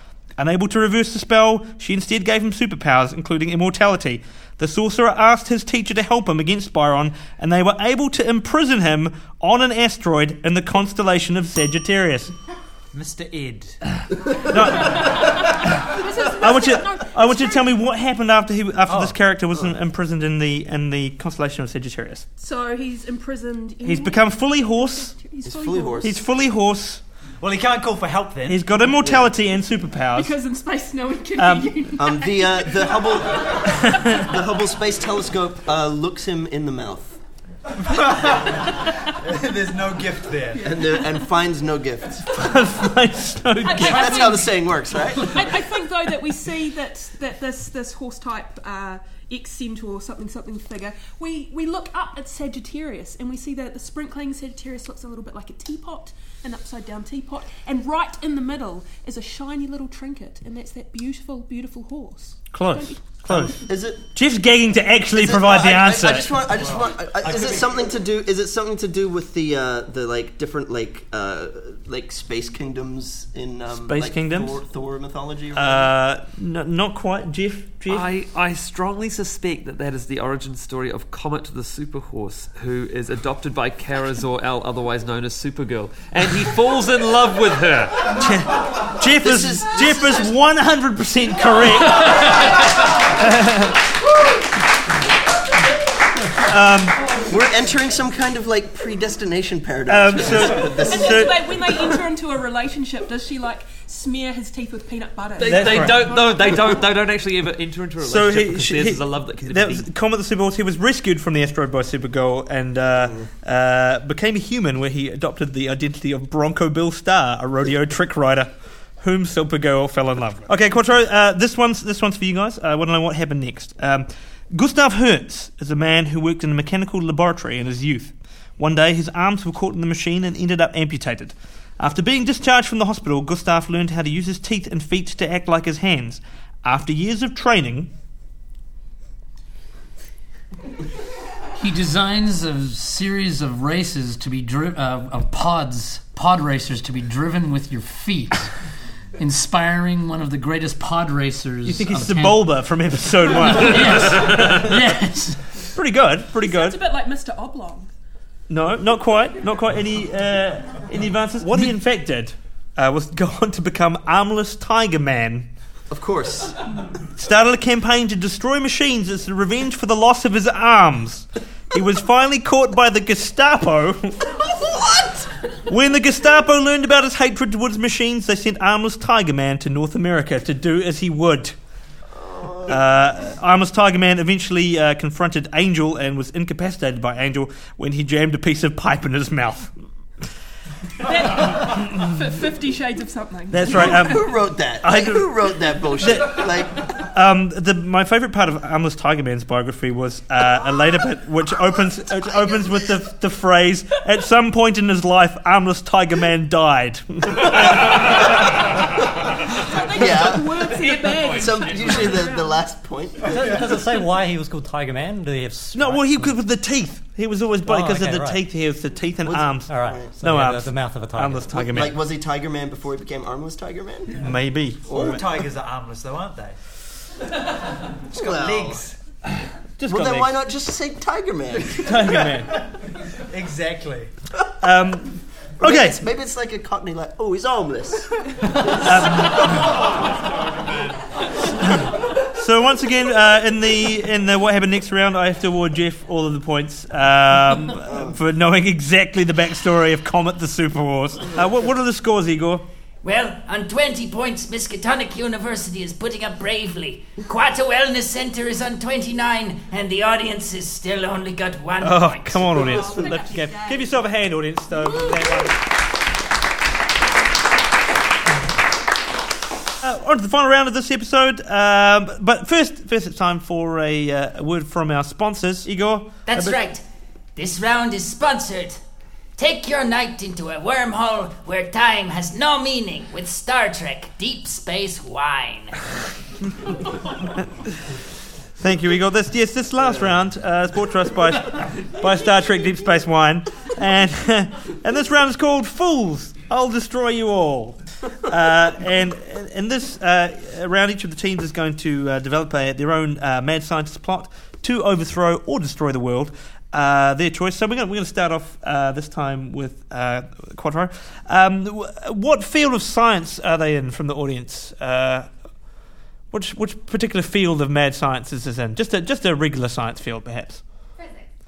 Unable to reverse the spell, she instead gave him superpowers, including immortality. The sorcerer asked his teacher to help him against Byron, and they were able to imprison him on an asteroid in the constellation of Sagittarius. Mr. Ed. This is- I want you. no, I want you to tell me what happened after he, after Oh. this character was im- imprisoned in the in the constellation of Sagittarius. So he's imprisoned. In He's become fully horse. He's, fully horse. He's fully horse. Well, he can't call for help then. He's got immortality and superpowers. Because in space, no one can Um, hear you. Um, the uh, the Hubble the Hubble Space Telescope uh, looks him in the mouth There's no gift there. and there, and finds no gift. So- I- I- I That's think- how the saying works, right? I, I think though that we see that that this this horse type uh, X centaur something something figure, we we look up at Sagittarius and we see that the sprinkling Sagittarius looks a little bit like a teapot, an upside down teapot, and right in the middle is a shiny little trinket, and that's that beautiful beautiful horse. Close. Close. Is it? Jeff's gagging to actually is it- provide the I- I- answer. I, just want. I just want. I, I, is it something to do? Is it something to do with the uh, the like different like uh, like space kingdoms in um, Space like, kingdoms? Thor, Thor mythology? Or uh, no, not quite, Jeff. Jeff. I, I strongly suspect that that is the origin story of Comet the Super Horse, who is adopted by Kara Zor-El, otherwise known as Supergirl, and he falls in love with her. Jeff is, is- Jeff is one hundred percent correct. We're entering some kind of like predestination paradox. Um, so, And then they, when they enter into a relationship, does she like smear his teeth with peanut butter? They, That's they right. don't no, they don't they don't actually ever enter into a relationship So he- because she- theirs he- is a love that can that was never be. Comet the Superhorse. He was rescued from the asteroid by Supergirl and uh, uh, became a human, where he adopted the identity of Bronco Bill Starr, a rodeo trick rider, whom Supergirl fell in love with. Okay, Quattro, uh, this one's this one's for you guys. I want to know what happened next. Um, Gustav Hertz is a man who worked in a mechanical laboratory in his youth. One day, his arms were caught in the machine and ended up amputated. After being discharged from the hospital, Gustav learned how to use his teeth and feet to act like his hands. After years of training, He designs a series of races to be dri- uh, of pods, pod racers to be driven with your feet, inspiring one of the greatest pod racers. You think he's of the Can- Bulba from episode one? Yes, yes. pretty good, pretty Sounds a good. bit like Mr. Oblong. No, not quite, not quite. Any uh, any advances? What he in fact did uh, was go on to become Armless Tiger Man. of course. Started a campaign to destroy machines as revenge for the loss of his arms. He was finally caught by the Gestapo. what? When the Gestapo learned about his hatred towards machines, they sent Armless Tiger Man to North America to do as he would. Uh, Armless Tiger Man eventually uh, confronted Angel and was incapacitated by Angel when he jammed a piece of pipe in his mouth. F- Fifty Shades of Something. That's right. Um, Who wrote that? I Like, don't- who wrote that bullshit? like, um, the, my favourite part of Armless Tiger Man's biography was uh, a later bit, which opens it opens with the, the phrase, "At some point in his life, Armless Tiger Man died." I think Yeah. it's got words in a bag. some usually the, the last point. Does it say why he was called Tiger Man? Do they have No, well, stripes? he could with the teeth. He was always because okay, of the right. teeth. He Oh, was the teeth and arms. All right. So No uh, no, the, arms. the mouth of a tiger. Armless Tiger Man. Like, was he Tiger Man before he became Armless Tiger Man? Maybe. All tigers are armless, though, aren't they? He's Oh. got Legs. Just Well, got then legs. why not just say Tiger Man? Tiger Man. Exactly. Um, Maybe okay. it's, maybe it's like a Cockney, like, oh, he's armless. So once again, uh, in the in the what happened next round, I have to award Jeff all of the points um, for knowing exactly the backstory of Comet the Super Horse. Uh, what, what are the scores, Igor? Well, on 20 points, Miskatonic University is putting up bravely. Quattro Wellness Center is on 29, and the audience has still only got one Oh, point. come on, audience! Lift your game. Give yourself a hand, audience. Though. Uh, Uh, on to the final round of this episode, um, but first, first it's time for a, uh, a word from our sponsors. Igor, That's a bit- right. This round is sponsored. Take your night into a wormhole where time has no meaning with Star Trek Deep Space Wine. Thank you, Igor. This yes, this last round uh, is brought to us by by Star Trek Deep Space Wine, and and this round is called Fools. I'll destroy you all. Uh, and and this uh, around each of the teams is going to uh, develop a, their own uh, mad scientist plot to overthrow or destroy the world. Uh, their choice. So we're going we're to start off uh, this time with uh, Quattro. Um, w- what field of science are they in from the audience? Uh, which which particular field of mad science is this in? Just a just a regular science field, perhaps.